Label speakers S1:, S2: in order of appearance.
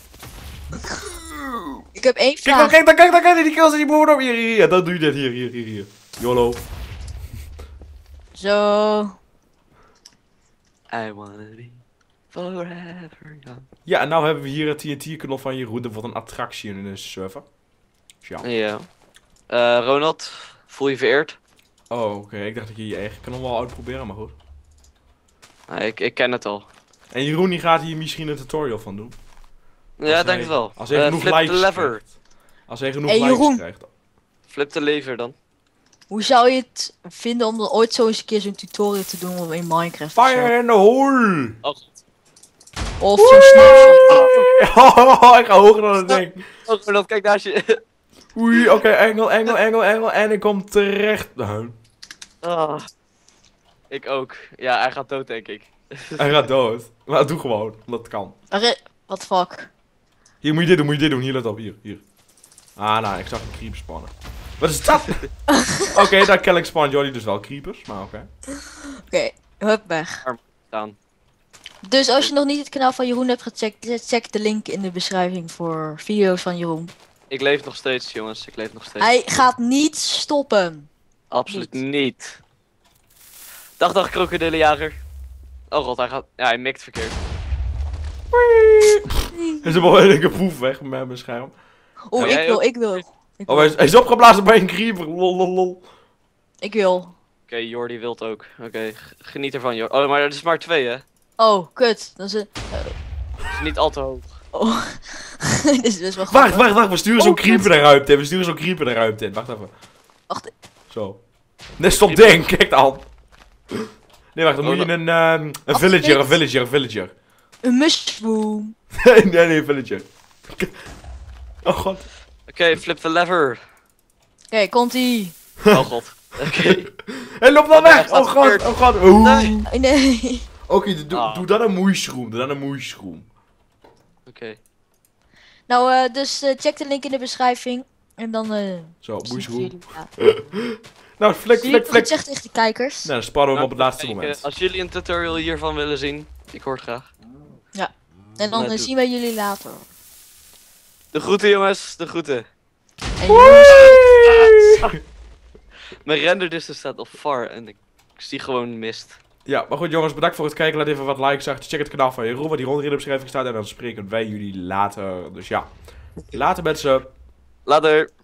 S1: Ik heb één
S2: dan,
S1: vraag.
S2: kijk dan, kijk dan, kijk dan, die kills die boven op. Hier, hier, hier. Dat doe je dit. Hier, hier, hier, hier. YOLO.
S1: Zo.
S3: I wanna be forever young.
S2: Ja, en nou hebben we hier het TNT-knop van Jeroen. Dat wordt een attractie in de server. Ja.
S3: Ja. Eh, Ronald, voel je vereerd?
S2: Oh, oké. Ik dacht dat je je eigen kanon wel uitproberen, maar goed.
S3: Nee, ik, ik ken het al.
S2: En Jeroen die gaat hier misschien een tutorial van doen.
S3: Ja,
S2: Als
S3: denk
S2: hij-
S3: het wel.
S2: Als hij
S3: Eh,
S2: genoeg
S3: flip
S2: likes
S3: the lever.
S2: krijgt. Als hij genoeg
S1: Hey,
S2: likes
S1: Jeroen.
S2: krijgt.
S3: Flip de lever dan.
S1: Hoe zou je het vinden om er ooit zo eens een keer zo'n tutorial te doen in Minecraft?
S2: Fire in the hole!
S3: Oh,
S1: Of zo'n snapshot.
S2: Oh, ik ga hoger dan het ding.
S3: oh kijk naast je.
S2: Oei, oké, engel, engel, engel, engel. En ik kom terecht. Nou,
S3: Ah. Ik ook. Ja, hij gaat dood denk ik.
S2: hij gaat dood. Maar doe gewoon, omdat het kan.
S1: Arre- What the fuck?
S2: Hier moet je dit doen, moet je dit doen. Hier, let op, hier, hier. Ah, nou, ik zag een creep spannen. Wat is dat? oké, daar kennelijk spawn Jordi dus wel creepers, maar oké.
S1: Oké, hup weg.
S3: Staan.
S1: Dus als je nog niet het kanaal van Jeroen hebt gecheckt, check de link in de beschrijving voor video's van Jeroen.
S3: Ik leef nog steeds, jongens. Ik leef nog steeds.
S1: Hij gaat niet stoppen.
S3: Absoluut niet. Dag, dag, krokodillenjager. Oh god, hij gaat... Ja, hij mikt verkeerd.
S2: Hij is wel in één keer poef weg met mijn scherm.
S1: Oh, ik wil, ik wil. Ik
S2: Oh,
S1: wil.
S2: hij is, hij is opgeblazen bij een creeper. Lol, lol, lol.
S1: Ik wil.
S3: Oké, Jordi wilt ook. Oké, geniet ervan, Jordi. Oh, maar dat is maar twee, hè?
S1: Oh, kut. Dat is een...
S3: Dat is niet al te hoog.
S1: Oh. Dit is best wel
S2: Wacht,
S1: grappig.
S2: wacht, wacht. We sturen zo'n
S1: Oh,
S2: creeper de ruimte in. We sturen zo'n creeper de ruimte in. Wacht even.
S1: Wacht.
S2: Zo. Nee, stop ding. Kijk dan. Nee, wacht. Dan moet je een, ehm, een villager, een villager, een villager.
S1: Een mushroom.
S2: nee, nee, nee, villager. Oh god.
S3: Oké, flip the lever.
S1: Oké, komt ie.
S3: Oh god. Oké.
S2: Hij loopt al
S3: Wat
S2: weg. Oh god, oh god. Oeh.
S3: Nee.
S1: Oh, nee.
S2: Oké, doe,
S3: Ah.
S2: doe dan een moeischroom. Doe dan een moeischroom.
S3: Oké.
S1: Nou, eh, dus eh, check de link in de beschrijving. En dan eh
S2: Zo,
S1: ja.
S2: Nou, flik, flik, flik.
S1: gezegd tegen de kijkers.
S2: Nou, dan spannen we hem op het
S3: Nou,
S2: laatste moment.
S3: eh, als jullie een tutorial hiervan willen zien, ik hoor het graag.
S1: En dan
S3: Nee,
S1: eh, zien wij jullie later.
S3: De groeten, jongens. De groeten.
S1: En jongens,
S3: Mijn renderdistance staat op far en ik zie gewoon mist.
S2: Ja, maar goed jongens, bedankt voor het kijken. Laat even wat likes achter. Check het kanaal van Jeroen, wat hieronder in de beschrijving staat. En dan spreken wij jullie later. Dus ja, later mensen.
S3: Later.